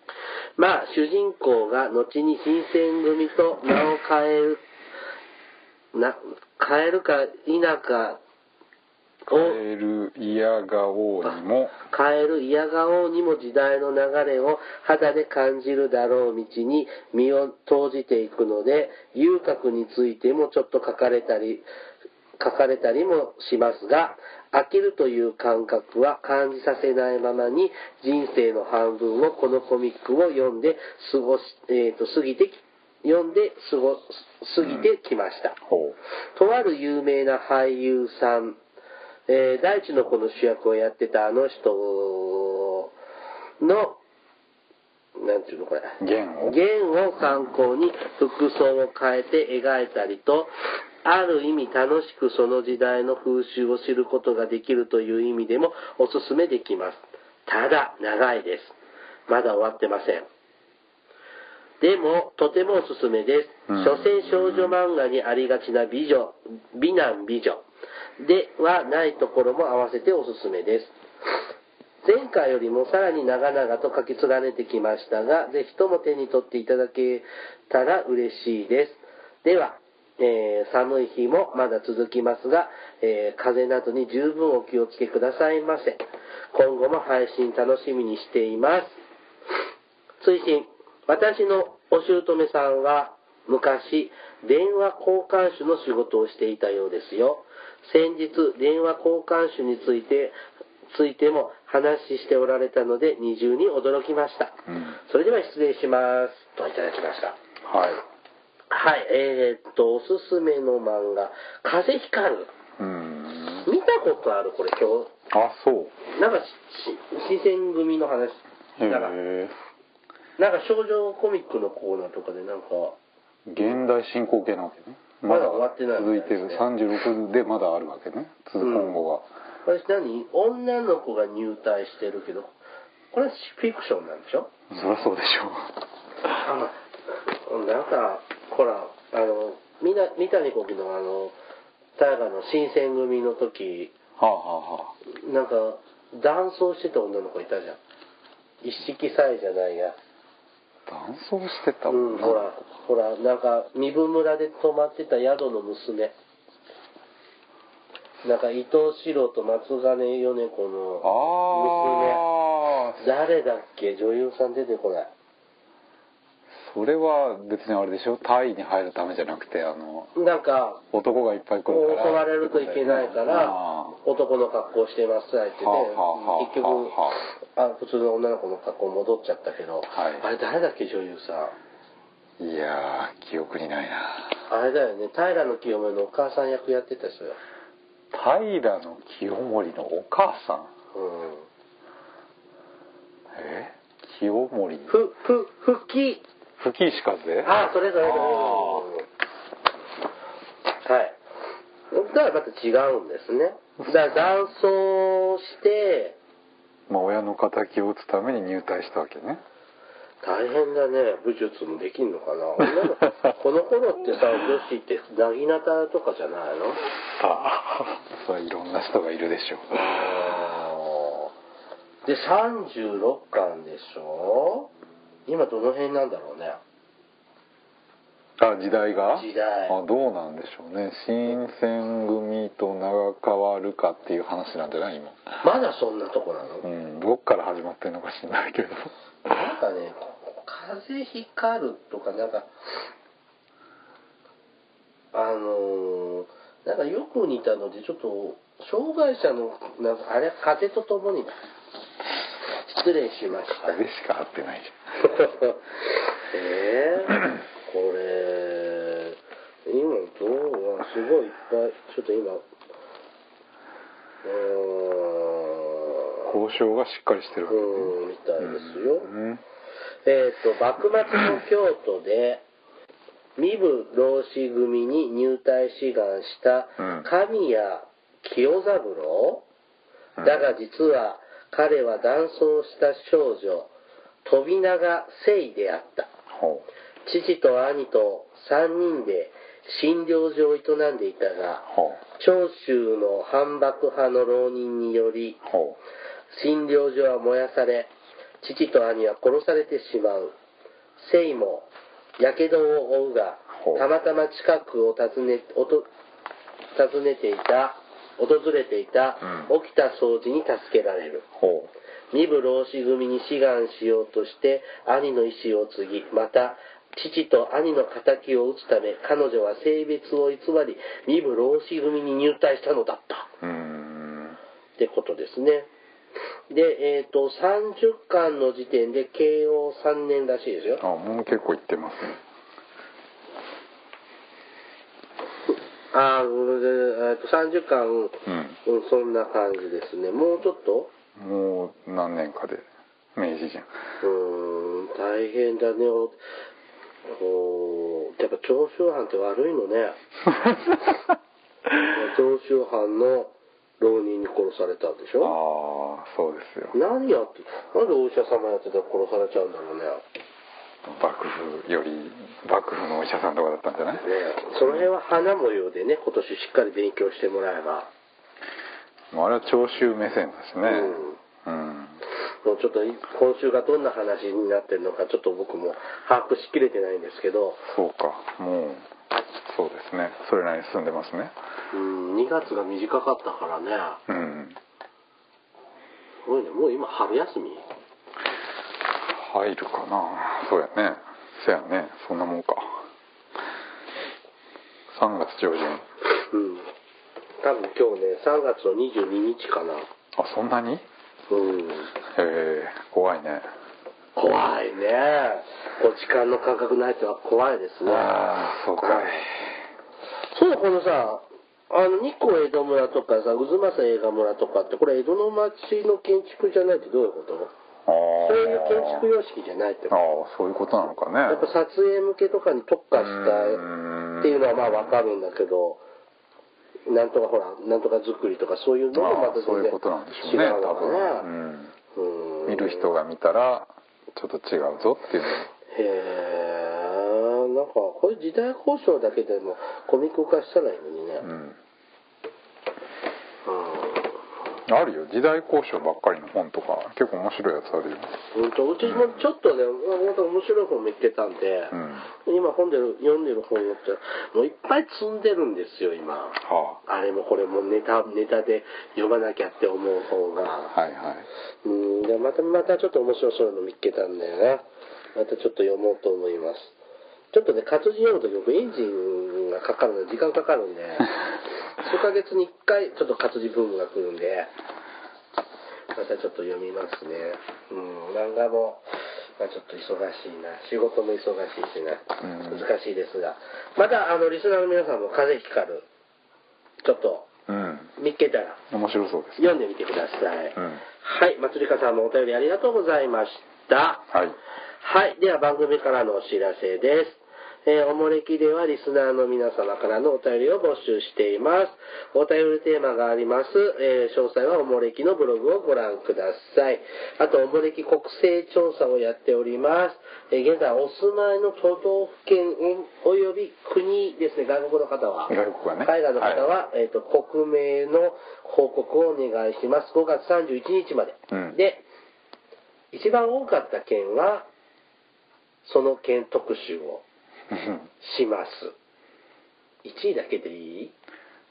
まあ主人公が後に新選組と名を変えるな変えるか否かカをエルイヤガオウにもカエル嫌顔にも時代の流れを肌で感じるだろう道に身を投じていくので遊郭についてもちょっと書かれたり書かれたりもしますが飽きるという感覚は感じさせないままに人生の半分をこのコミックを読んで過ごし、えー、と過ぎてき読んで過ご過ぎてきました。ほとある有名な俳優さん、えー大地の子の主役をやってたあの人の、なんていうのこれ、う弦を弦を参考に服装を変えて描いたりと、ある意味楽しくその時代の風習を知ることができるという意味でもおすすめできます。ただ、長いです。まだ終わってません。でも、とてもおすすめです。うん所詮少女漫画にありがちな美女、美男美女ではないところも合わせておすすめです。前回よりもさらに長々と書き連ねてきましたが、ぜひとも手に取っていただけたら嬉しいです。では、えー寒い日もまだ続きますが、えー風邪などに十分お気をつけくださいませ。今後も配信楽しみにしています。推進、私のお姑さんは昔、電話交換手の仕事をしていたようですよ。先日、電話交換手について、ついても話しておられたので二重に驚きました。うんそれでは失礼します。といただきました。はいはい、えー、っと、おすすめの漫画、風光る。うん見たことある、これ今あそう日。なんかし、し視線組の話。へなんか、えなんか少女コミックのコーナーとかでなんか、現代進行形なわけねまだ終わってない続みいたいてでするね36でまだあるわけね続うんく今後は、私何女の子が入隊してるけど、これフィクションなんでしょそりゃそうでしあなんか、ほら、あの、みな、三谷幸喜のあの、大河の新選組の時、ょうはあはあはあなんか、男装してた女の子いたじゃん。一色祭じゃないや。断層してたもうん、んなほら、ほら、なんか、身分村で泊まってた宿の娘。なんか、伊藤四郎と松金米子の、ああ誰だっけ女優さん出てこない。それは別にあれでしょタイに入るためじゃなくてあのなんか、男がいっぱい来襲るからわれるといけないからあ男の格好をしてますって言っててはあはあはあ結局あ普通の女の子の格好戻っちゃったけど、はいあれ誰だっけ女優さんーいやー記憶にないなあれだよね平清盛のお母さん役やってた人よ、平清盛のお母さうんんえ清盛ふ、ふ、ふき。吹石風ああ、それそれそれ。うんあはい。だからまた違うんですね。だから断層して、ーまあ親の敵を討つために入隊したわけね大変だね。武術もできんのかな。女の子この頃って さ、女子って、なぎなたとかじゃないのさ あそれはいろんな人がいるでしょうで、36巻でしょ今どの辺なんだろうね。あ時代が時代あどうなんでしょうね新選組と長川るかっていう話なんじゃない今まだそんなとこなのうんどっから始まってるのか知んないけどなんかね、風光るとか、なんか、あのーなんかよく似たので、ちょっと、障害者の、なんかあれ、風とともに、失礼しま した。風しか合ってないじえー、これ、今どうすごいいっぱい、ちょっと今、うゃんーん、交渉がしっかりしてるわけねうん、みたいですよ。うんえー、と幕末の京都で身分老子組に入隊志願したうん神谷清三郎、うんだが実は彼は男装した少女飛長聖であったほ父と兄と3人で診療所を営んでいたがうほ長州の反幕派の浪人によりうほ診療所は燃やされ父と兄は殺されてしまう聖もやけどを負うがほうたまたま近くを訪ねおと訪ねていた訪れていたうん沖田総司に助けられるうほ身分老子組に志願しようとして兄の意思を継ぎまた父と兄の敵を討つため彼女は性別を偽り身分老子組に入隊したのだったううーんってことですね。で、えっ、と、30巻の時点で慶応3年らしいですよあ。もう結構いってますねあーうんでえーと30巻、うんうんそんな感じですね。もうちょっともう何年かで明 治じゃんうーん、大変だね。おこうやっぱ長州藩って悪いのね。長州藩の浪人に殺されたんでしょああそうですよ何やって、なんでお医者様やってたら殺されちゃうんだろうね。幕府より幕府のお医者さんとかだったんじゃないねその辺は花模様でね、今年しっかり勉強してもらえば。まああれは長州目線だしねうん、もうちょっと今週がどんな話になってるのかちょっと僕も把握しきれてないんですけど、そうかもうそうですねそれなりに進んでますねうん、2月が短かったからね、うんすごいね、もう今春休み入るかなそうやねそやねそんなもんか3月上旬うん。多分今日ね、3月の22日かな。あそんなにへうん。え怖いね怖いね。こう時間の感覚ないとは怖いですね。ああそうかいそう、このさ、あの、日光江戸村とかさ、渦政映画村とかって、これ江戸の町の建築じゃないってどういうことああそういう建築様式じゃないってことああそういうことなのかねやっぱ撮影向けとかに特化したっていうのはまあわかるんだけど、なんとかほら、なんとか作りとかそういうのもままあた全然そういうことなんでしょうね違うの多かな。分、うん、うん見る人が見たらちょっと違うぞっていうへえ、なんかこういう時代交渉だけでもコミック化したらいいのにね。の、うん、うあるよ時代交渉ばっかりの本とか結構面白いやつあるよ、ん。本当うちもちょっとね、本当面白い本見つけたんで、うん今本で読んでる本をって、もういっぱい積んでるんですよ、今。はあれもこれもネタ、ネタで読まなきゃって思う方あ、が。はいはいうん、でまた、またちょっと面白そうなの見っけたんだよな。またちょっと読もうと思います。ちょっとね、活字読むとき僕エンジンがかかるので、時間かかるん で、数ヶ月に1回ちょっと活字ブームが来るんで、またちょっと読みますね。うん、漫画も、まあ、ちょっと忙しいな。仕事も忙しいしな。うん難しいですが。また、あの、リスナーの皆さんも風邪ひかる。ちょっと、 うん見つけたら面白そうですね読んでみてください、うんはいまつりかさんもお便りありがとうございましたはいはい。では番組からのお知らせです。えーおもれきではリスナーの皆様からのお便りを募集しています。お便りテーマがあります。えー詳細はおもれきのブログをご覧ください。あと、おもれき国勢調査をやっております。えー現在お住まいの都道府県および国ですね、外国の方は。外国はね海外の方は、えっ、と、国名の報告をお願いします。5月31日まで。うんで、一番多かった県は、その県特集をします。1位だけでいい